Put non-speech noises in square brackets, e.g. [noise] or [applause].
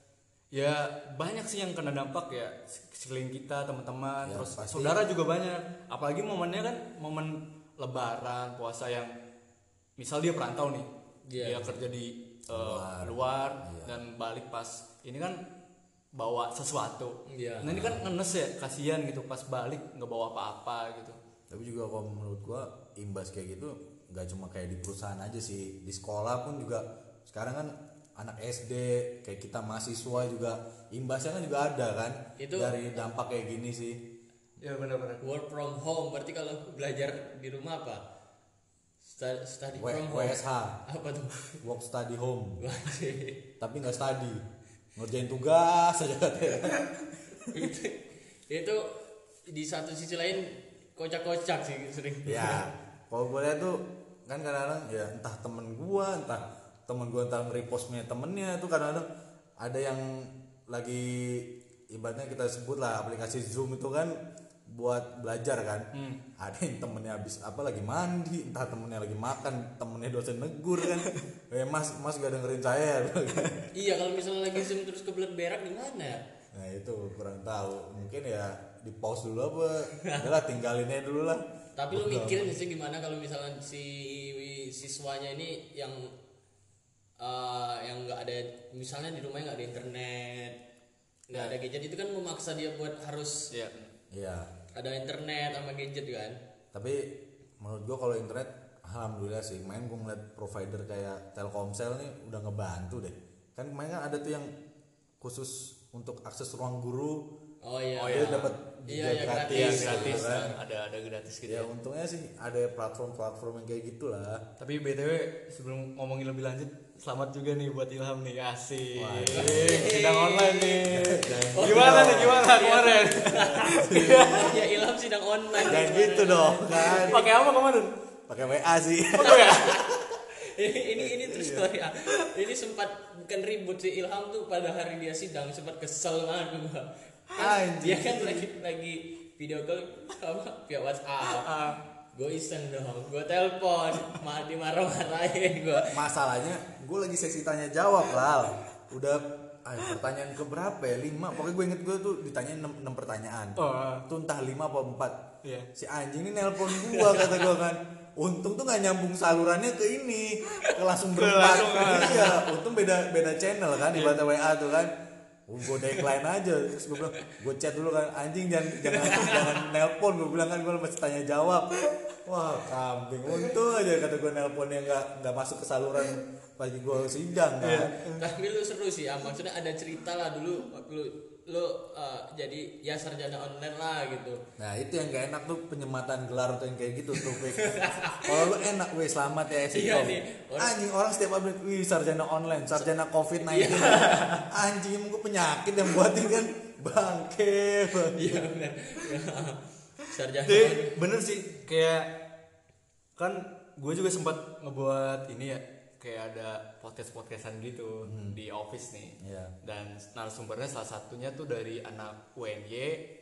ya banyak sih yang kena dampak ya sekeliling kita teman-teman Ya, terus pasti. saudara juga banyak apalagi momennya kan momen lebaran puasa yang misal dia perantau nih Iya. dia kerja di eh, Luar. luar, dan balik pas ini kan bawa sesuatu Iya. nah ini kan ngenes ya kasihan gitu pas balik nggak bawa apa-apa gitu tapi juga kalau menurut gua imbas kayak gitu nggak cuma kayak di perusahaan aja sih di sekolah pun juga sekarang kan anak SD kayak kita mahasiswa juga imbasnya kan juga ada kan Itu- dari dampak kayak gini sih ya benar-benar Work from home berarti kalau belajar di rumah apa? Stu- Study W- from home. ya? WSH Apa tuh? [laughs] work study home Wajib. tapi nggak study ngerjain tugas aja katanya. itu, itu di satu sisi lain kocak-kocak sih sering. ya kalau gue lihat tuh kan kadang-kadang ya entah temen gua entah temen gua entah repostnya temennya tuh kadang-kadang ada yang lagi ibaratnya kita sebut lah aplikasi zoom itu kan buat belajar kan ada yang temennya habis apa lagi mandi entah temennya lagi makan temennya dosen negur kan eh mas mas gak dengerin saya [laughs] Iya kalau misalnya lagi zoom terus kebelet berak gimana ya? nah itu kurang tahu mungkin ya di pause dulu apa adalah tinggalin aja dulu lah Tapi lu mikir nggak sih gimana kalau misalnya si siswanya ini yang eh, yang nggak ada misalnya di rumahnya nggak ada internet, nggak ada gadget itu kan memaksa dia buat harus ya ya ada internet sama gadget kan? tapi menurut gua kalau internet alhamdulillah sih main gua ngeliat provider kayak Telkomsel nih udah ngebantu deh kan kemarin kan ada tuh yang khusus untuk akses ruang guru Oh iya. [laughs] oh, dia dapat Iya, iya, giga Iya, Gratis, gratis gitu kan. ada ada gratis gitu ya ya. untungnya sih ada platform-platform yang kayak gitulah tapi btw sebelum ngomongin lebih lanjut selamat juga nih buat Ilham nih asik Wah, sidang online nih Jangan gimana gitu nih gimana kemarin ya ilham sidang online. jangan gitu dong kan pakai apa kemarin pakai WA sih [laughs] ini ini Iya. terus story ya. Ini sempat bukan ribut si Ilham tuh pada hari dia sidang sempat kesel banget gua. Kan dia kan lagi lagi video call sama via Ah, WhatsApp. Gue iseng dong, gue telepon, ma dimarah-marahin gue. masalahnya gue lagi sesi tanya jawab lah udah ah, pertanyaan ke berapa ya lima pokoknya gue inget gue tuh ditanya enam, enam pertanyaan Oh. tuh entah lima apa empat Iya. si anjing ini nelpon gue kata gue kan untung tuh nggak nyambung salurannya ke ini ke langsung berempat langsung, Iya. kan. iya untung beda beda channel kan ibaratnya wa tuh kan gue decline aja terus gue bilang gue chat dulu kan anjing jangan jangan jangan nelpon gue bilang kan gue masih tanya jawab wah kambing untung aja kata gue nelpon yang nggak nggak masuk ke saluran pagi gue sidang kan Iya. Tapi lu seru sih, Am. maksudnya ada cerita lah dulu waktu lu, lu eh, jadi ya sarjana online lah gitu. [laughs] Nah itu yang gak enak tuh penyematan gelar tuh yang kayak gitu tuh Fik. Kalau lu enak weh selamat ya Iya, Esikom. nih. Orang- Anjing orang setiap update wih sarjana online, sarjana covid 19 Iya. Anjing emang gue penyakit yang buatin kan bangke. bangke. Iya benar. sarjana. Tapi Iya, bener sih kayak kan gue juga sempat ngebuat ini ya kayak ada podcast podcastan gitu di office nih Iya. dan narasumbernya salah satunya tuh dari anak UNY